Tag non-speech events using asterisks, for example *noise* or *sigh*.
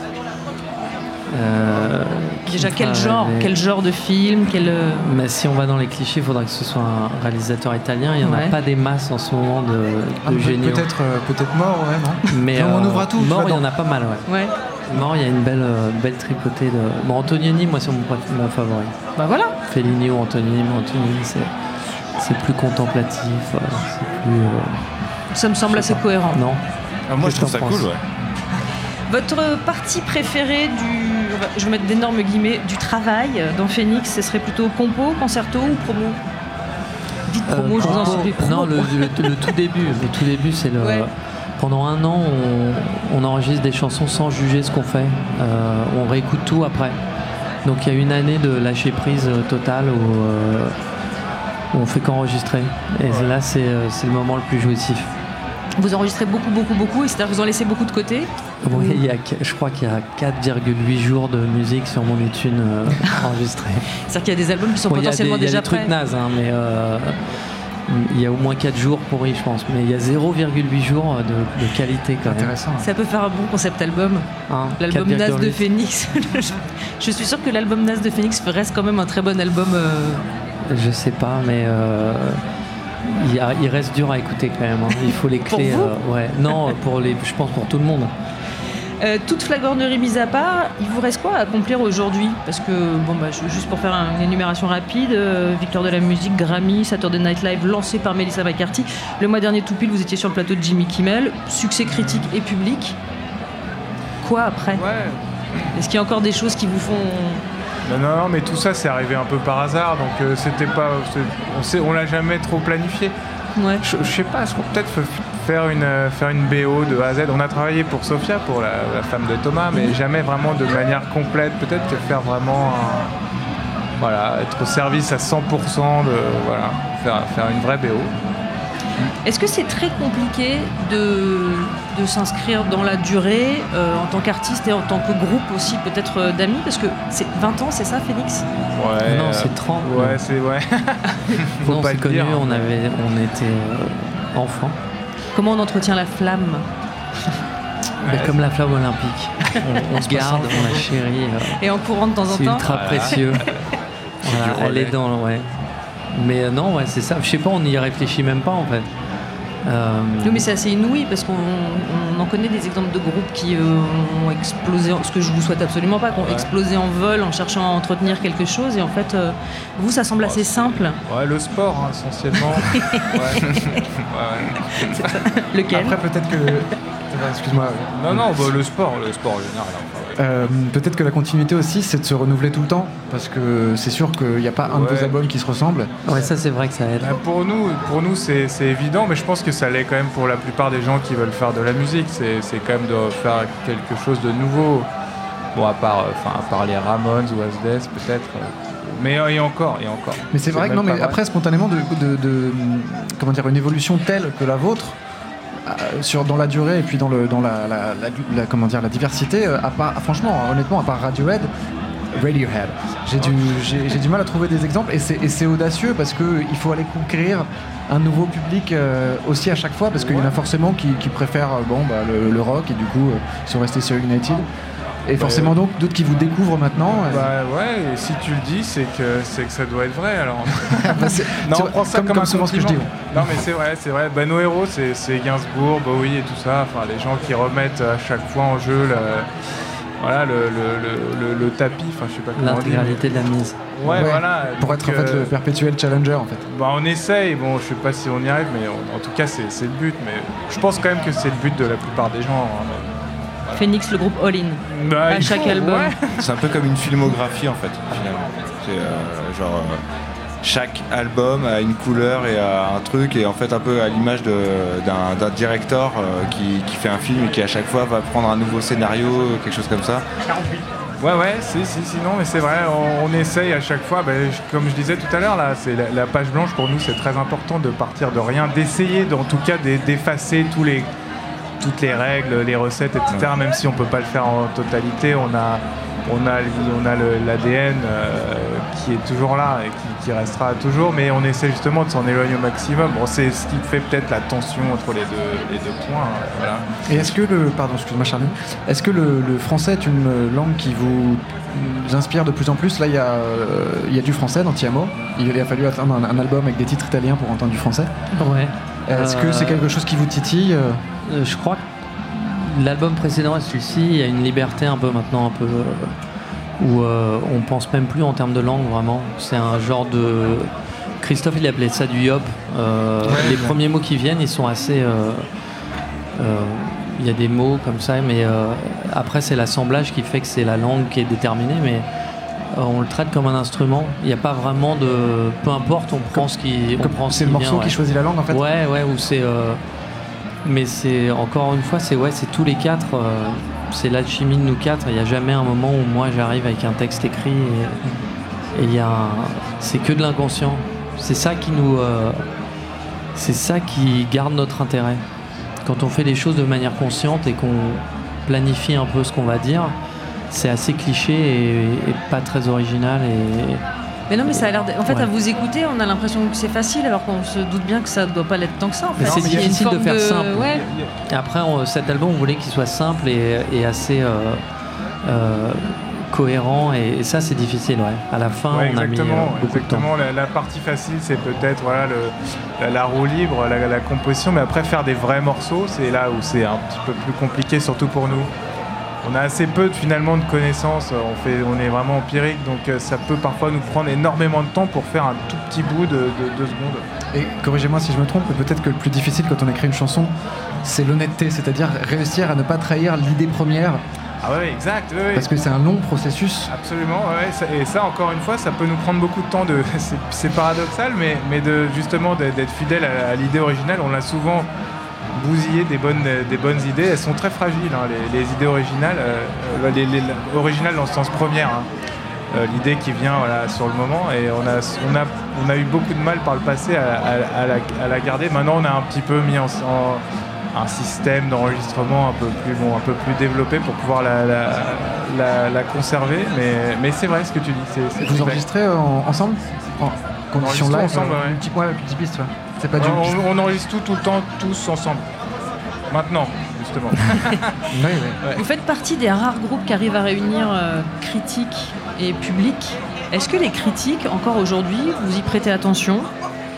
Euh, Déjà, qui quel travaille- genre Quel genre de film quel, euh, Mais si on va dans les clichés, il faudra que ce soit un réalisateur italien. Il n'y en Ouais. a pas des masses en ce moment de, Ah, de peut- géniaux. Peut-être euh, peut-être mort, ouais, non *laughs* Mais Non, on euh, ouvre à tout. tu Mort, vois, il y dans- en a pas mal, ouais. Ouais. Mort, il y a une belle, euh, belle tripotée de. Bon, Antonioni, moi, c'est mon, pr- mon favori. Bah voilà. Fellini ou Antonioni, mais Antonioni, c'est, c'est plus contemplatif. euh, c'est plus. euh, Ça me semble je sais assez pas. cohérent. Non. Ah, moi, je Qu'est-ce trouve ça que t'en penses cool, ouais. Votre partie préférée du, je vais mettre d'énormes guillemets, du travail euh, dans Phoenix, ce serait plutôt compo, concerto ou promo Dites Euh, promo, je vous en compo- supplie. promo. Non, le, le- le tout début, le tout début, c'est le. Ouais. Pendant un an, on, on enregistre des chansons sans juger ce qu'on fait. Euh, on réécoute tout après. Donc il y a une année de lâcher prise euh, totale où, euh, où on fait qu'enregistrer. Et là, c'est euh, c'est le moment le plus jouissif. Vous enregistrez beaucoup, beaucoup, beaucoup, et c'est-à-dire que vous en laissez beaucoup de côté Bon, il y a qu- je crois qu'il y a 4,8 jours de musique sur mon iTunes *laughs* euh, enregistrée. C'est-à-dire qu'il y a des albums qui sont Bon, il y a potentiellement des- déjà Il y a des prêts trucs nazes, hein, mais euh, il y a au moins 4 jours pourris, je pense. Mais il y a 0,8 jours euh, de, de qualité quand même. Intéressant. hein. Ça peut faire un bon concept album. L'album Nas de Phoenix. *laughs* je suis sûr que l'album Nas de Phoenix reste quand même un très bon album. euh, Je sais pas, mais euh, il, y a- il *laughs* reste dur à écouter quand même. hein. Il faut les Pour clés. vous euh, ouais. Non, pour les, je pense pour tout le monde. Euh, toute flagornerie mise à part, il vous reste quoi à accomplir aujourd'hui Parce que, bon, bah, je- juste pour faire un- une énumération rapide, euh, Victoire de la musique, Grammy, Saturday Night Live, lancé par Melissa McCarthy. Le mois dernier, tout pile, vous étiez sur le plateau de Jimmy Kimmel. Succès critique et public. Quoi après Est-ce qu'il y a encore des choses qui vous font. Non, non, non, mais tout ça, c'est arrivé un peu par hasard, donc euh, c'était pas, c'est- on sait, on l'a jamais trop planifié. Je, je sais pas, est-ce qu'on peut peut-être f- faire une euh, faire une BO de A à Z. On a travaillé pour Sofia, pour la, la femme de Thomas, mais jamais vraiment de manière complète. Peut-être que faire vraiment, un- voilà, être au service à 100% de, voilà, faire faire une vraie BO. Est-ce que c'est très compliqué de, de s'inscrire dans la durée euh, en tant qu'artiste et en tant que groupe aussi, peut-être euh, d'amis Parce que c'est 20 ans, c'est ça, Phoenix Ouais. Non, euh, c'est 30. Ouais, *laughs* c'est ouais. Faut pas c'est le connu, dire. hein. on, avait, on était euh, enfant. Comment on entretient la flamme Mais comme la flamme *laughs* olympique. On, on se garde, on la chérit. euh, Et en courant de temps en C'est temps ultra *laughs* *laughs* précieux. Voilà, du elle relais. est dans, ouais. Mais euh, non, ouais, c'est ça. Je sais pas, on n'y réfléchit même pas en fait. Euh, Oui, mais c'est assez inouï parce qu'on on en connaît des exemples de groupes qui euh, ont explosé, en- ce que je vous souhaite absolument pas, qui ont Ouais. explosé en vol en cherchant à entretenir quelque chose. Et en fait, euh, vous, ça semble assez simple. Ouais, le sport hein, essentiellement. *laughs* Ouais. Ouais, ouais. Lequel Après peut-être *laughs* que Excuse-moi. non non bah, le sport le sport en général. hein. Euh, Peut-être que la continuité aussi, c'est de se renouveler tout le temps, parce que c'est sûr qu'il n'y a pas un de Ouais. vos albums qui se ressemble. Ouais, ça c'est vrai que ça aide. Bah, pour nous, pour nous c'est c'est évident, mais je pense que ça l'est quand même pour la plupart des gens qui veulent faire de la musique. C'est c'est quand même de faire quelque chose de nouveau. Bon, à part, euh, enfin, à part les Ramones ou Asdes, peut-être. euh. Mais euh, et encore, et encore. Mais c'est vrai que non, même mais pas vrai. après spontanément de, de- de- comment dire une évolution telle que la vôtre euh, sur dans la durée et puis dans le dans la, la- la- la- comment dire la diversité euh, à part franchement honnêtement à part Radiohead Radiohead j'ai du j'ai j'ai du mal à trouver des exemples et c'est et c'est audacieux parce que il faut aller conquérir un nouveau public euh, aussi à chaque fois parce qu'il y en a forcément qui, qui préfèrent euh, bon bah, le, le rock et du coup euh, ils sont restés sur United et forcément donc d'autres qui vous découvrent maintenant euh, Bah ouais, et si tu le dis, c'est que c'est que ça doit être vrai. *laughs* Alors. Bah, c'est- non, c'est on prend ça comme- comme, comme un souvent ce que je dis, compliment. Non mais c'est vrai, c'est vrai. Bah, nos héros, c'est c'est Gainsbourg, Bowie et tout ça. Enfin, les gens qui remettent à chaque fois en jeu le, voilà, le, le- le- le- le tapis. Enfin, je sais pas comment on dit, mais- L'intégralité de la mise. Ouais, voilà. pour être en Donc, fait euh, le perpétuel challenger en fait Bah, on essaye, bon, je sais pas si on y arrive, mais on- en tout cas, c'est c'est le but. Mais je pense quand même que c'est le but de la plupart des gens. Phoenix, le groupe All In. Bah, à il chaque faut, *laughs* album. ouais. C'est un peu comme une filmographie en fait, finalement. C'est euh, genre euh, chaque album a une couleur et a un truc et en fait un peu à l'image de- d'un d'un directeur euh, qui, qui fait un film et qui à chaque fois va prendre un nouveau scénario, quelque chose comme ça. Ouais, ouais, si, si, si, non, mais c'est vrai, on, on essaye à chaque fois. Ben, je- comme je disais tout à l'heure, là, c'est la, la page blanche pour nous, c'est très important de partir de rien, d'essayer, en tout cas, d'e- d'effacer tous les, toutes les règles, les recettes, etc. Même si on peut pas le faire en totalité, on a, on a, l- on a le- l'ADN euh, qui est toujours là et qui, qui restera toujours, mais on essaie justement de s'en éloigner au maximum. Bon, c'est ce qui fait peut-être la tension entre les deux, les deux points. hein, voilà. Et est-ce que le pardon, excuse-moi Charlie, est-ce que le, le français est une euh, langue qui vous vous inspire de plus en plus Là, il y, a, euh, il y a du français dans Tiamo. Il a fallu atteindre un, un album avec des titres italiens pour entendre du français. Ouais. Est-ce que c'est Euh, quelque chose qui vous titille euh Euh, je crois que l'album précédent et celui-ci, il y a une liberté un peu maintenant, un peu euh, où euh, on pense même plus en termes de langue vraiment. C'est un genre de Christophe, il appelait ça du yop. Euh, les premiers mots qui viennent, ils sont assez. euh, euh, Il y a des mots comme ça, mais euh, après c'est l'assemblage qui fait que c'est la langue qui est déterminée, mais euh, on le traite comme un instrument. Il n'y a pas vraiment de. Peu importe, on prend ce qui. on prend ce C'est le qui vient, morceau qui ouais. choisit la langue en fait. Ouais, ouais, ou c'est. euh, Mais c'est encore une fois, c'est ouais, c'est tous les quatre. euh, C'est l'alchimie de nous quatre. Il n'y a jamais un moment où moi j'arrive avec un texte écrit et- et il y a. un- C'est que de l'inconscient. C'est ça qui nous. euh, C'est ça qui garde notre intérêt. Quand on fait les choses de manière consciente et qu'on planifie un peu ce qu'on va dire, c'est assez cliché et, et pas très original et. Mais non, mais ça a l'air. d'être- En fait, Ouais. à vous écouter, on a l'impression que c'est facile, alors qu'on se doute bien que ça ne doit pas l'être tant que ça. En Mais fait. c'est Il y a une difficile de forme faire simple. ouais. Et après, on- cet album, on voulait qu'il soit simple et, et assez euh, euh, cohérent. Et, et ça, c'est difficile, ouais. À la fin, Ouais, on a mis euh, exactement, beaucoup de temps. exactement. La, la partie facile, c'est peut-être voilà, le, la, la roue libre, la, la composition, mais après faire des vrais morceaux, c'est là où c'est un petit peu plus compliqué, surtout pour nous. on a assez peu de- finalement de connaissances, euh, on, fait, on est vraiment empirique, donc euh, ça peut parfois nous prendre énormément de temps pour faire un tout petit bout de, de deux secondes. Et corrigez-moi si je me trompe, mais peut-être que le plus difficile quand on écrit une chanson, c'est l'honnêteté, c'est-à-dire réussir à ne pas trahir l'idée première. Ah ouais, exact. ouais, ouais. Parce que c'est un long processus. Absolument, ouais, ça- et ça encore une fois, ça peut nous prendre beaucoup de temps. De, *laughs* c'est, c'est paradoxal, mais, mais de, justement d'être d'être fidèle à, à l'idée originale, on l'a souvent bousillé des bonnes, des bonnes idées. Elles sont très fragiles, hein, les, les idées originales, euh, euh, les- les- originales dans le sens première. hein. Euh, l'idée qui vient voilà, sur le moment, et on a, on, a, on a eu beaucoup de mal par le passé à, à- à la, à la garder. Maintenant, on a un petit peu mis en, en- un système d'enregistrement un peu plus bon, un peu plus développé pour pouvoir la, la, la- la conserver. Mais, mais c'est vrai ce que tu dis. c'est- c'est Vous exact. enregistrez euh, en- ensemble En enregistre condition live ensemble, euh, ouais. une petite- ouais, une petite piste, ouais. C'est pas du on, on enregistre tout, tout le temps, tous ensemble. Maintenant, *laughs* justement. Ouais. Vous faites partie des rares groupes qui arrivent à réunir euh, critiques et public. Est-ce que les critiques, encore aujourd'hui, vous y prêtez attention